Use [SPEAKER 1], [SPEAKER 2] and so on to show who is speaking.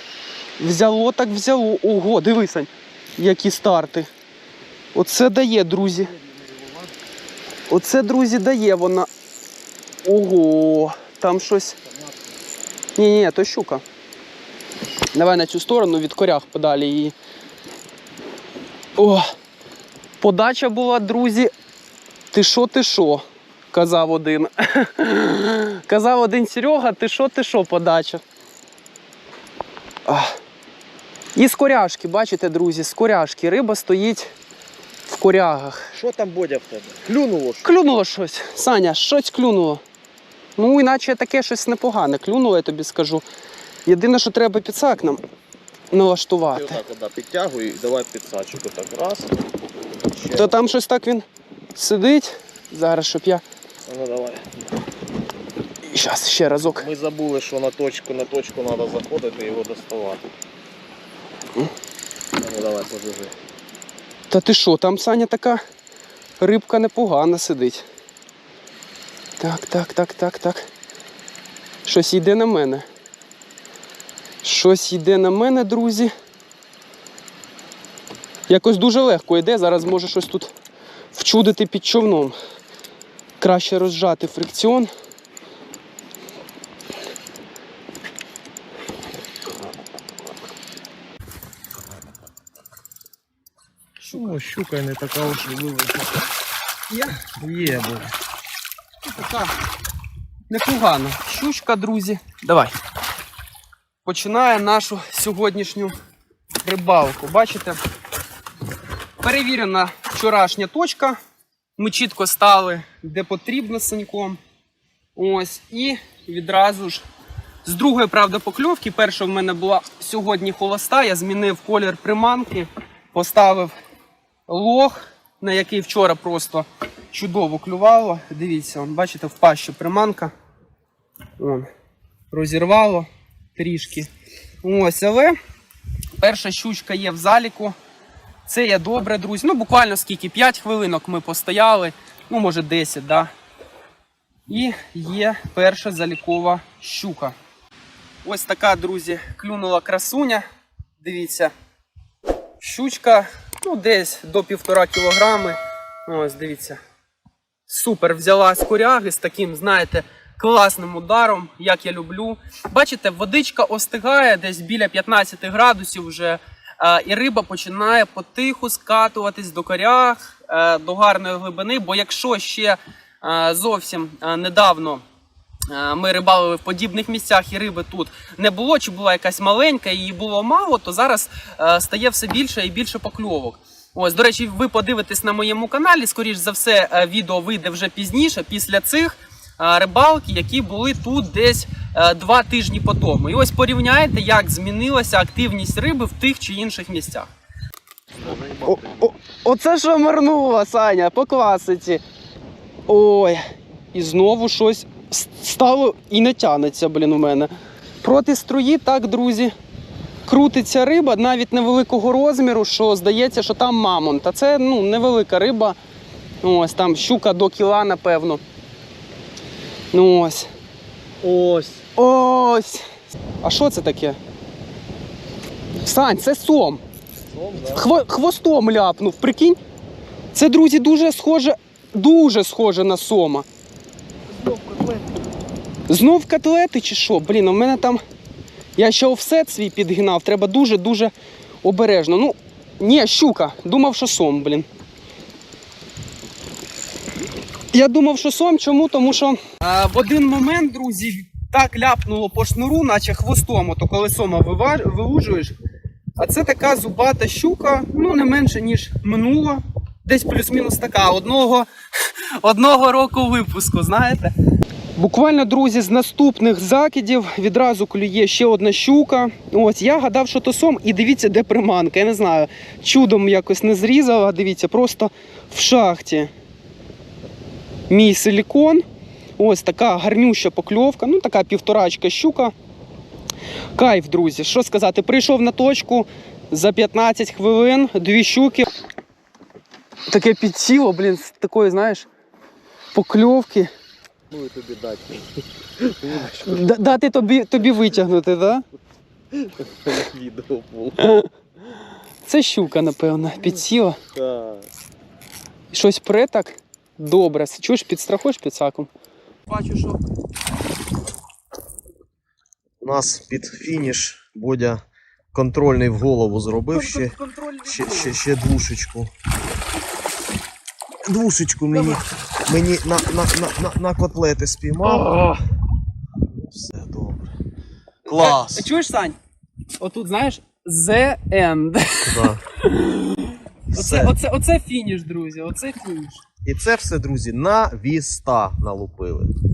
[SPEAKER 1] Взяло так взяло. Ого, дивись, які старти. Оце дає, друзі. Оце, друзі, дає вона. Ого, там щось. Ні, ні, то щука. Давай на цю сторону від корях подалі її. О! Подача була, друзі. Ти що, ти що? Казав один. Казав один Серега, ти що, ти що, подача. І з коряшки, бачите, друзі, з коряшки. Риба стоїть в корягах.
[SPEAKER 2] Що там Бодя в тебе? Клюнуло що?
[SPEAKER 1] Клюнуло щось. Саня, щось клюнуло. Ну, іначе таке щось непогане. Клюнуло, я тобі скажу. Єдине, що треба підсак нам
[SPEAKER 2] Ти
[SPEAKER 1] налаштувати.
[SPEAKER 2] отак от, да, підтягуй і давай підсачок отак. Раз. Ще.
[SPEAKER 1] То там щось так він сидить. Зараз, щоб я.
[SPEAKER 2] Ну давай.
[SPEAKER 1] Зараз ще разок.
[SPEAKER 2] Ми забули, що на точку на точку треба заходити і його доставати. Ну давай, подержи.
[SPEAKER 1] Та ти що, там Саня така рибка непогана сидить. Так, так, так, так, так. Щось йде на мене. Щось йде на мене, друзі. Якось дуже легко йде. Зараз може щось тут вчудити під човном. Краще розжати фрикціон.
[SPEAKER 2] Чому щука не така уж велика?
[SPEAKER 1] Я
[SPEAKER 2] Є, бо.
[SPEAKER 1] така непогана щучка, друзі. Давай. Починає нашу сьогоднішню рибалку. Бачите? Перевірена вчорашня точка. Ми чітко стали де потрібно саньком. Ось. І відразу ж з другої, правда, покльовки. Перша в мене була сьогодні холоста. Я змінив колір приманки, поставив лох, на який вчора просто чудово клювало. Дивіться, он, бачите, впав ще приманка. Вон, розірвало трішки. Ось, але перша щучка є в заліку. Це є добре, друзі. Ну, буквально скільки? 5 хвилинок ми постояли, ну, може 10, да. І є перша залікова щука. Ось така, друзі, клюнула красуня. Дивіться. Щучка, ну, десь до півтора кілограми. Ось, дивіться. Супер взяла з коряги з таким, знаєте, класним ударом, як я люблю. Бачите, водичка остигає десь біля 15 градусів вже. е, І риба починає потиху скатуватись до коряг, е, до гарної глибини. Бо якщо ще е, зовсім недавно ми рибалили в подібних місцях і риби тут не було, чи була якась маленька, її було мало, то зараз е, стає все більше і більше покльовок. Ось, до речі, ви подивитесь на моєму каналі. Скоріш за все, е, відео вийде вже пізніше, після цих е, рибалки, які були тут десь е, два тижні по тому. І ось порівняйте, як змінилася активність риби в тих чи інших місцях. О, о, оце що марнула, Саня, по класиці. Ой, і знову щось стало і не тянеться, блін, у мене. Проти струї, так, друзі, крутиться риба навіть невеликого розміру, що здається, що там мамонт. А це ну, невелика риба. Ось там щука до кіла, напевно. Ну ось.
[SPEAKER 2] Ось.
[SPEAKER 1] Ось. А що це таке? Сань, це сом.
[SPEAKER 2] Сом, да?
[SPEAKER 1] Хво- хвостом ляпнув, прикинь. Це, друзі, дуже схоже, дуже схоже на сома.
[SPEAKER 2] Знов
[SPEAKER 1] котлети чи що? Блін, у мене там. Я ще офсет свій підгинав, треба дуже-дуже обережно. Ну, ні, щука. Думав, що сом, блін. Я думав, що сом. Чому? Тому що а, в один момент, друзі, так ляпнуло по шнуру, наче хвостом, ото коли сома вилужуєш. А це така зубата щука, ну не менше, ніж минула. Десь плюс-мінус така, одного, одного року випуску, знаєте. Буквально, друзі, з наступних закидів відразу клює ще одна щука. Ось я гадав, що то сом, і дивіться, де приманка. Я не знаю, чудом якось не зрізала. Дивіться, просто в шахті. Мій силікон. Ось така гарнюща покльовка. Ну, така півторачка щука. Кайф, друзі. Що сказати? Прийшов на точку за 15 хвилин, дві щуки. Таке підсіло, блін, з такої, знаєш, покльовки.
[SPEAKER 2] Ну тобі дати.
[SPEAKER 1] Д- Дати тобі, тобі витягнути, так?
[SPEAKER 2] Відео було.
[SPEAKER 1] Це щука, напевно, підсіла.
[SPEAKER 2] Так.
[SPEAKER 1] Щось пре так добре. Чуєш, підстрахуєш під саком? Бачу, що
[SPEAKER 2] У нас під фініш Бодя контрольний в голову зробив ще,
[SPEAKER 1] контроль
[SPEAKER 2] ще, ще, ще двушечку. Двушечку мені, мені на, на, на, на, на котлети спіймав. Все добре. Клас!
[SPEAKER 1] Е, Чуєш, Сань? Отут, знаєш, The End.
[SPEAKER 2] Да.
[SPEAKER 1] Оце, оце, оце фініш, друзі, оце фініш.
[SPEAKER 2] І це все, друзі, на віста налупили.